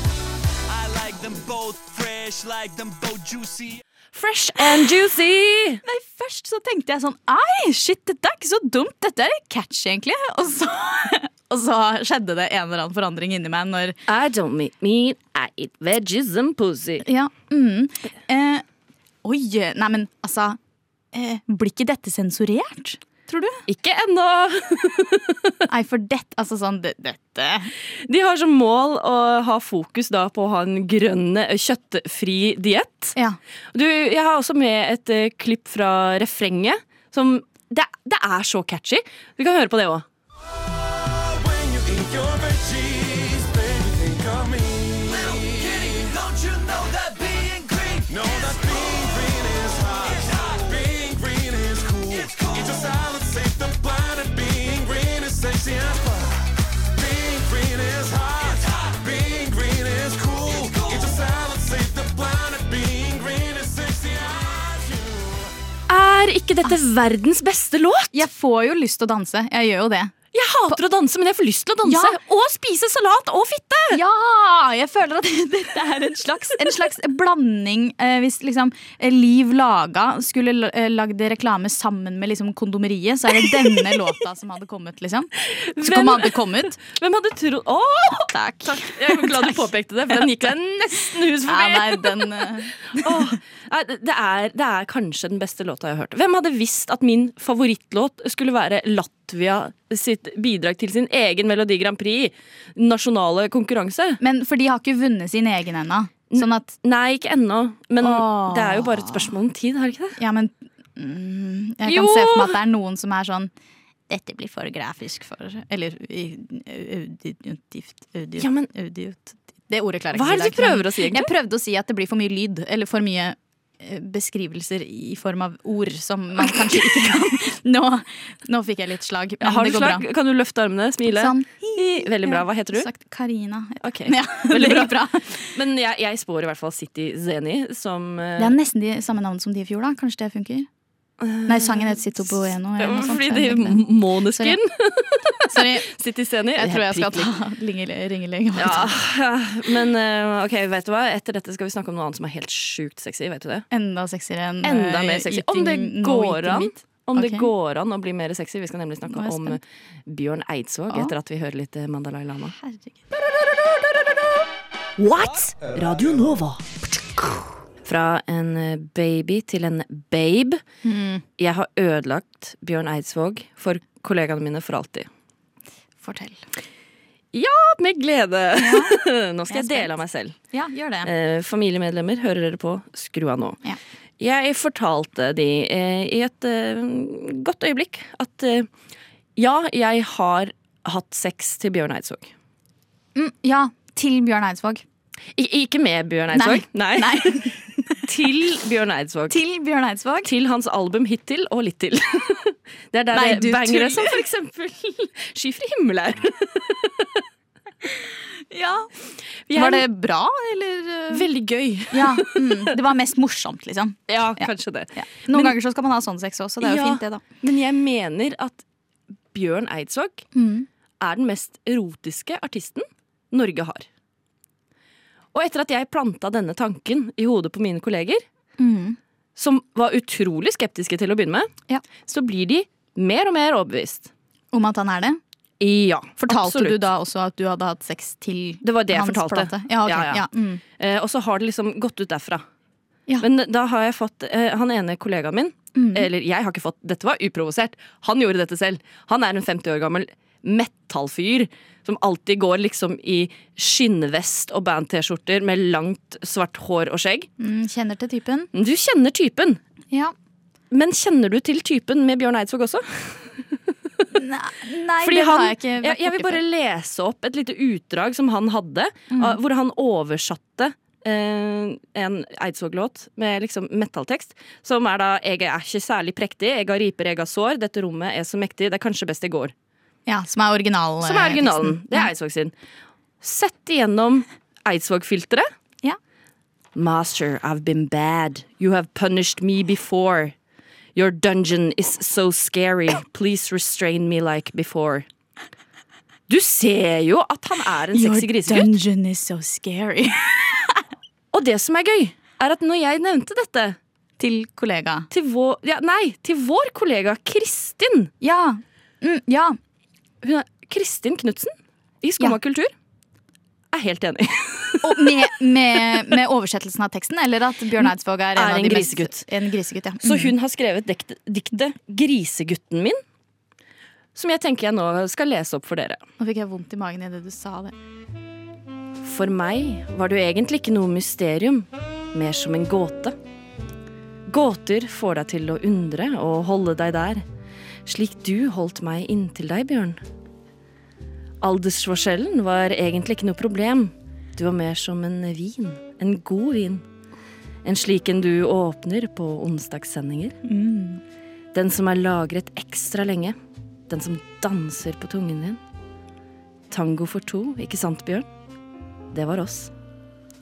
I like them both fresh, like them both juicy. Fresh and juicy! Nei, Først så tenkte jeg sånn Ei, shit, dette er ikke så dumt. Dette er litt catchy, egentlig. Og så, og så skjedde det en eller annen forandring inni meg når I don't meet meat, I eat veggies and pussy. Ja, mm, eh, Oi! Nei, men altså eh, Blir ikke dette sensurert? Tror du? Ikke ennå! Nei, for dette Altså sånn det, Dette De har som mål å ha fokus da på å ha en grønn, eh, kjøttfri diett. Ja. Du, jeg har også med et eh, klipp fra refrenget som det, det er så catchy. Vi kan høre på det òg. When you eat your veggies, baby, think of me. Little kitty, don't you know that being green? Know that being green is hot. Being green is cool. Eat your salad, save the planet. Being green is sexy and fun. Being green is hot. Being green is cool. Eat your salad, save the planet. Being green is sexy and you. Er ikke dette verdens beste låt? Jeg får jo lyst til å danse. Jeg gjør jo det. Jeg hater å danse, men jeg får lyst til å danse. Ja. Og spise salat og fitte! Ja! Jeg føler at dette er en slags, en slags blanding. Eh, hvis liksom eh, Liv Laga skulle la- eh, lagd reklame sammen med liksom kondomeriet, så er det denne låta som hadde kommet, liksom. Som Hvem- hadde kommet. Hvem hadde trodd Åh! Takk. Jeg er glad du påpekte det, for den gikk deg nesten hus Ja, forbi. nei, den eh, Åh, nei, det, er, det er kanskje den beste låta jeg har hørt. Hvem hadde visst at min favorittlåt skulle være Latvia sitt bidrag til sin egen Melodi Grand Prix? Nasjonale konkurranse? Men for de har ikke vunnet sin egen ennå. Sånn at Nei, ikke ennå. Men Åh. det er jo bare et spørsmål om tid, har det ikke det? Ja, men mm, Jeg kan Jo! se for meg at det er noen som er sånn dette blir for grafisk for Eller i- auditivt audio, Ja, men- audiot- Det ordet klarer jeg Hva ikke er det i du dag. prøver å si, egentlig? Jeg prøvde å si at det blir for mye lyd. Eller for mye eh, beskrivelser i form av ord som man kanskje ikke kan Nå, nå fikk jeg litt slag, men Har det du går slag? Kan du løfte armene, smile? bra. Sånn. I- Veldig bra. Hva heter Ja, du? Sagt Karina. Ok. Ja, Veldig det gikk bra. Men jeg, jeg spår i hvert fall City Zeni som eh, Det er nesten de samme navn som de i fjor, da. Kanskje det funker? Nei, sangen heter Sitto Bueno. ja, eller noe sånt, Eh, Fordi så de jeg tenkte- Måneskin Sorry. City Zeni Jeg tror jeg skal prikk, prikk. ta linge- ringelenge. ja, ja, men eh, ok, vet du hva? Etter dette skal vi snakke om noe annet som er helt sjukt sexy. Vet du det? Enda sexyere enn Enda eh, mer sexy. eating- Om det no går eating an. meat. Om det Ok. går an å bli mer sexy. Vi skal nemlig Nå snakke er jeg om spent. Bjørn Eidsvåg Ja. etter at vi hører litt eh, Mandalay Lama. Herregud. What? Radio Nova. Fra en eh, baby til en babe. Mm. Jeg har ødelagt Bjørn Eidsvåg for kollegaene mine for alltid. Fortell. Med glede! Nå skal jeg jeg er dele av meg selv. Ja, gjør det. Eh, familiemedlemmer, hører dere på? Skru av nå. Ja. Jeg fortalte de eh, i et eh, godt øyeblikk at eh, ja, jeg har hatt sex til Bjørn Eidsvåg. Mm, ja, til Bjørn Eidsvåg. ikke med Bjørn Eidsvåg? Nei. til Bjørn Eidsvåg. Til Bjørn Eidsvåg. Til hans album Hittil og litt til. Det er der Nei, det du bangere tuller. som for eksempel Skyfri himmel er. Ja. Vi er- Var det bra, eller? eh? Veldig gøy. Ja, mm, Det var mest morsomt, liksom. Ja, kanskje det. Noen Men- ganger så skal man ha sånn sex også, det er jo Ja, fint, det, da. Men jeg mener at Bjørn Eidsvåg Mm. er den mest erotiske artisten Norge har. Og etter at jeg planta denne tanken i hodet på mine kolleger, Mm. som var utrolig skeptiske til å begynne med, så blir de mer og mer overbevist. Om at han er det? Ja, Fortalte absolutt. du da også at du hadde hatt sex til Det var det jeg hans fortalte. plate? Ja, ok, Ja, ja. ja, mm. Eh, og så har det liksom gått ut derfra. Ja. Men da har jeg fått eh, han ene kollegaen min Mhm. Eller jeg har ikke fått Dette var uprovosert. Han gjorde dette selv. Han er en 50 år gammel metallfyr som alltid går liksom i skinnvest og band-T-skjorter med langt, svart hår og skjegg. Mm, kjenner til typen. Du kjenner typen. Ja. Men kjenner du til typen med Bjørn Eidsvåg også? Nei, Fordi det han, har jeg ikke vært jeg, jeg vil borti bare før. lese opp et lite utdrag som han hadde, Mhm. av- hvor han oversatte eh, en Eidsvåg-låt med liksom metalltekst, som er da 'Jeg er ikke særlig prektig, jeg har riper, jeg har sår, dette rommet er så mektig, det er kanskje best jeg går'. Ja, som er original. eh, Som er originalen. Det er Eidsvåg sin. Sett igjennom Eidsvåg-filteret. Ja. Master, I've been bad. You have punished me before. Your dungeon is so scary. Please restrain me like before. Du ser jo at han er en sexy grisegutt. dungeon is so scary. Og det som er gøy, er at når jeg nevnte dette til kollega til vår, ja, Nei, til vår kollega Kristin. Ja. Mm, ja. Hun er, Kristin Knutsen i Skumma kultur er helt enig. Og med, med, med oversettelsen av teksten, eller at Bjørn Eidsvåg er en, Mm. Er av en de mest- grisegutt. En grisegutt, ja. Så Mm. hun har skrevet diktet, diktet 'Grisegutten min', som jeg tenker jeg nå skal lese opp for dere. Nå fikk jeg vondt i magen idet du sa det. For meg var det jo egentlig ikke noe mysterium, mer som en gåte. Gåter får deg til å undre og holde deg der, slik du holdt meg inntil deg, Bjørn. Aldersforskjellen var egentlig ikke noe problem. Du var mer som en vin, en god vin. En slik en du åpner på onsdagssendinger. Mm. Den som er lagret ekstra lenge. Den som danser på tungen din. Tango for to, ikke sant, Bjørn? Det var oss.